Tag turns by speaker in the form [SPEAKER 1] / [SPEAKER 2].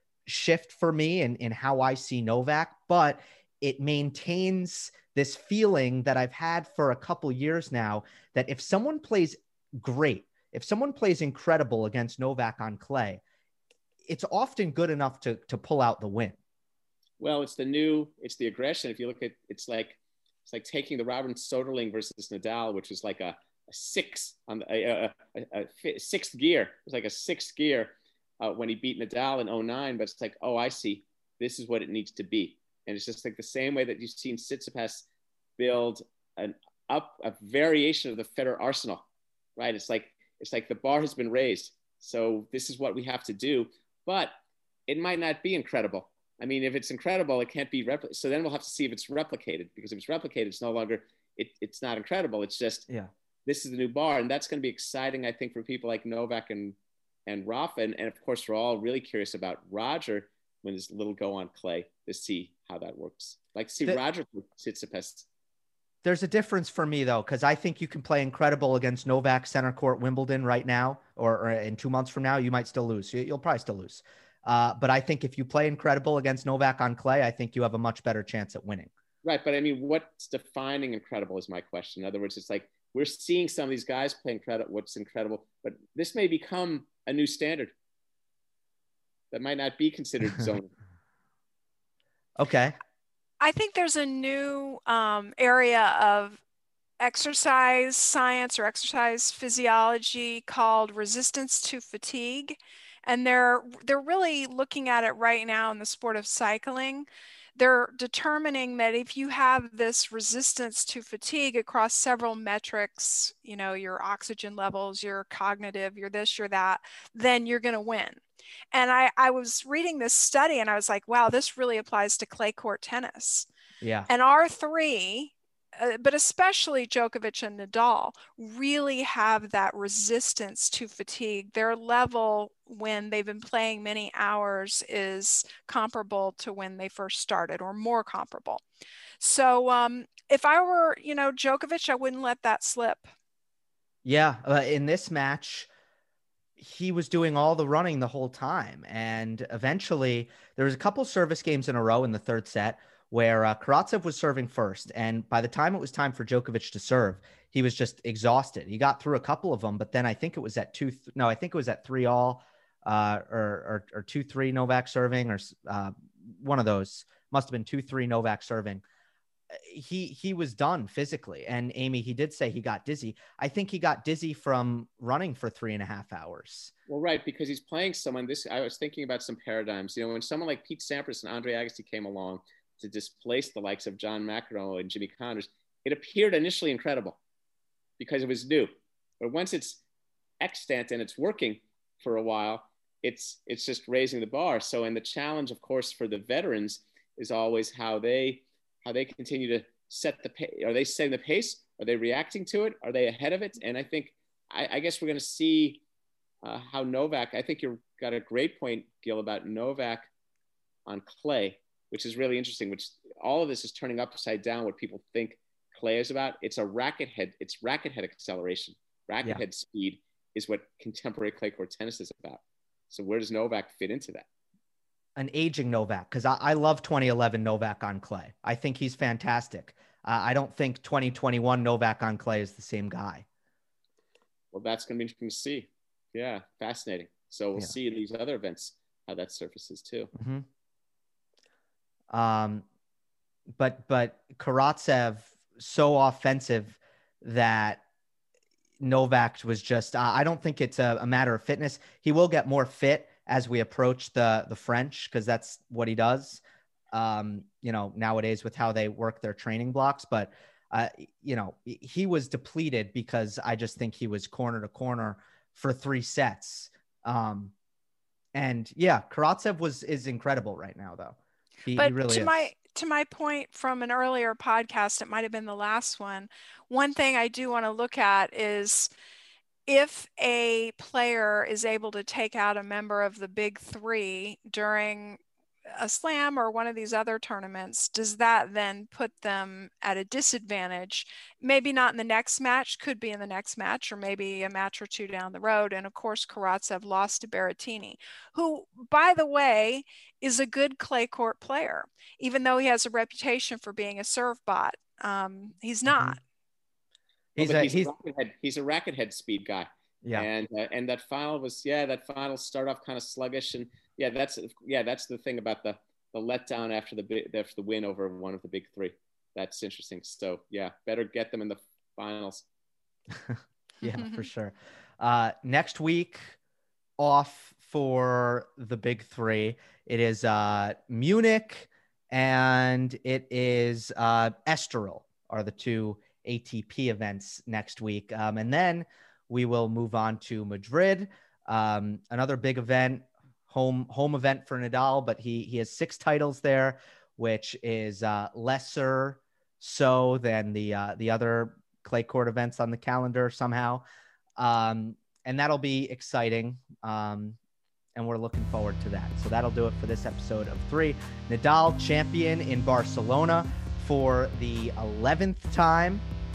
[SPEAKER 1] shift for me in, in how I see Novak, but it maintains this feeling that I've had for a couple years now that if someone plays great, if someone plays incredible against Novak on clay, it's often good enough to to pull out the win.
[SPEAKER 2] Well, it's the new, it's the aggression. If you look at, it's like it's like taking the Robin Soderling versus Nadal, which was like a a six on the, a, a, a, sixth gear. It was like a sixth gear uh, when he beat Nadal in 09. But it's like, oh, I see. This is what it needs to be. And it's just like the same way that you've seen Tsitsipas build an up a variation of the Federer arsenal, right? It's like it's like the bar has been raised. So this is what we have to do. But it might not be incredible. I mean, if it's incredible, it can't be replicated. So then we'll have to see if it's replicated because if it's replicated, it's no longer it, it's not incredible. It's just
[SPEAKER 1] yeah
[SPEAKER 2] this is the new bar, and that's going to be exciting, I think, for people like Novak and and Rafa, and, and of course, we're all really curious about Roger when this little go on clay to see how that works. Like see Roger sits the, Roger Tsitsipas.
[SPEAKER 1] There's a difference for me though, because I think you can play incredible against Novak center court Wimbledon right now, or, or in two months from now, you might still lose. You'll probably still lose. Uh, but I think if you play incredible against Novak on clay, I think you have a much better chance at winning.
[SPEAKER 2] Right, but I mean, what's defining incredible is my question. In other words, it's like we're seeing some of these guys play incredible, what's incredible, but this may become a new standard that might not be considered zone.
[SPEAKER 1] okay.
[SPEAKER 3] I think there's a new um, area of exercise science or exercise physiology called resistance to fatigue and they're they're really looking at it right now in the sport of cycling they're determining that if you have this resistance to fatigue across several metrics, you know, your oxygen levels, your cognitive, your this, your that, then you're going to win. And I, I was reading this study and I was like, wow, this really applies to clay court tennis.
[SPEAKER 1] Yeah.
[SPEAKER 3] And R3 uh, but especially Djokovic and Nadal, really have that resistance to fatigue. Their level when they've been playing many hours is comparable to when they first started, or more comparable. So um, if I were, you know, Djokovic, I wouldn't let that slip.
[SPEAKER 1] Yeah, uh, in this match, he was doing all the running the whole time, and eventually there was a couple service games in a row in the third set where uh, Karatsev was serving first. And by the time it was time for Djokovic to serve, he was just exhausted. He got through a couple of them, but then I think it was at two, th- no, I think it was at three all uh, or, or, or two, three Novak serving or uh, one of those must have been two, three Novak serving. He he was done physically, and Amy he did say he got dizzy. I think he got dizzy from running for three and a half hours.
[SPEAKER 2] Well, right, because he's playing someone. This I was thinking about some paradigms. You know, when someone like Pete Sampras and Andre Agassi came along, to displace the likes of John McEnroe and Jimmy Connors, it appeared initially incredible because it was new. But once it's extant and it's working for a while, it's it's just raising the bar. So, and the challenge, of course, for the veterans is always how they how they continue to set the pace. Are they setting the pace? Are they reacting to it? Are they ahead of it? And I think I, I guess we're going to see uh, how Novak. I think you've got a great point, Gil, about Novak on clay which is really interesting, which all of this is turning upside down what people think clay is about. It's a racket head, it's racket head acceleration. Racket yeah. head speed is what contemporary clay court tennis is about. So where does Novak fit into that?
[SPEAKER 1] An aging Novak, because I, I, love 2011 Novak on clay. I think he's fantastic. Uh, I don't think 2021 Novak on clay is the same guy.
[SPEAKER 2] Well, that's going to be interesting to see. Yeah, fascinating. So we'll yeah. see in these other events how that surfaces too.
[SPEAKER 1] Mm-hmm. Um, but but Karatsev so offensive that Novak was just. Uh, I don't think it's a, a matter of fitness. He will get more fit as we approach the the French because that's what he does. Um, you know, nowadays with how they work their training blocks, but uh, you know, he was depleted because I just think he was corner to corner for three sets. Um, and yeah, Karatsev was is incredible right now, though.
[SPEAKER 3] He, but he really to is. my to my point from an earlier podcast, it might have been the last one. One thing I do want to look at is if a player is able to take out a member of the big three during a slam or one of these other tournaments, does that then put them at a disadvantage? Maybe not in the next match, could be in the next match, or maybe a match or two down the road. And of course, Karatsev lost to Berrettini, who, by the way, is a good clay court player, even though he has a reputation for being a serve bot. Um, he's mm-hmm. not.
[SPEAKER 2] He's, a, he's, he's, a racket head, he's a racket head speed guy. Yeah. And uh, and that final was yeah that final start off kind of sluggish and yeah that's yeah that's the thing about the the letdown after the after the win over one of the big three. That's interesting. So yeah, better get them in the finals.
[SPEAKER 1] yeah, for sure. Uh, next week off for the big three. It is uh, Munich and it is uh, Estoril are the two ATP events next week. Um, and then we will move on to Madrid, um, another big event, home home event for Nadal, but he he has six titles there, which is uh, lesser so than the uh, the other clay court events on the calendar somehow. Um, and that'll be exciting. Um, and we're looking forward to that. So that'll do it for this episode of three. Nadal champion in Barcelona for the 11th time.